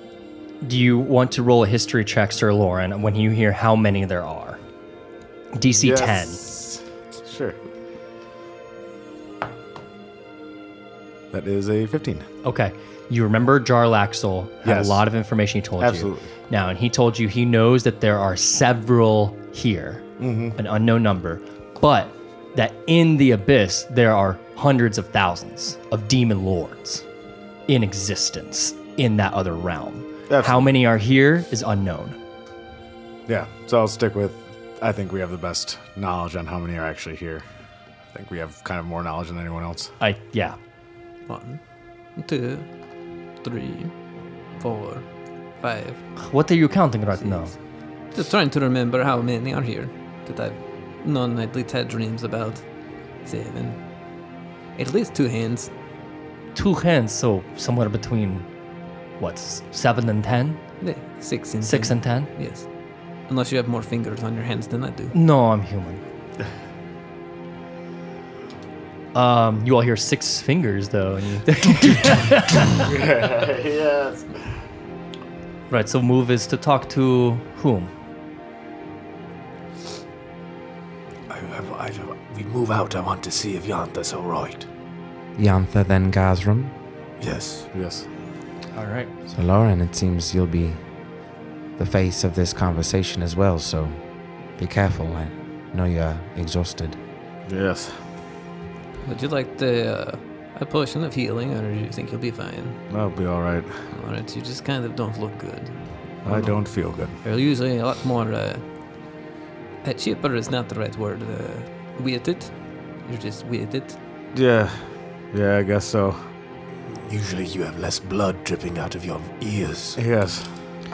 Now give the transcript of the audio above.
do you want to roll a history check, Sir Lauren, when you hear how many there are? DC 10. Sure. That is a 15. 10. Okay. You remember Jarlaxle had Yes. a lot of information he told Absolutely. you. Now, and he told you he knows that there are several here, Mm-hmm. an unknown number, but that in the abyss there are hundreds of thousands of demon lords in existence in that other realm. How Absolutely. many are here is unknown. Yeah, so I'll stick with I think we have the best knowledge on how many are actually here. I think we have kind of more knowledge than anyone else. I yeah. One, two, three, four, five. What are you counting right now? Just trying to remember how many are here that I've known at least had dreams about. Seven. At least two hands. Two hands, so somewhere between what s- seven and ten, Yeah, Six and six Mm-hmm. ten. and ten. Yes. Unless you have more fingers on your hands than I do. No, I'm human. Um, you all hear six fingers though. And you... Right. So move is to talk to whom? I, I, I, we move out. I want to see if Yanta's all right. Yantha, then Gazram. Yes. Yes. All right. So, Lauren, it seems you'll be the face of this conversation as well, so be careful. I know you're exhausted. Yes. Would you like the uh, a potion of healing, or do you think you'll be fine? That'll be all right. All right, you just kind of don't look good. I don't feel good. You're usually a lot more. Uh, uh, cheaper is not the right word. Uh, weighted. You're just weighted. Yeah. Yeah, I guess so. Usually you have less blood dripping out of your ears. Yes.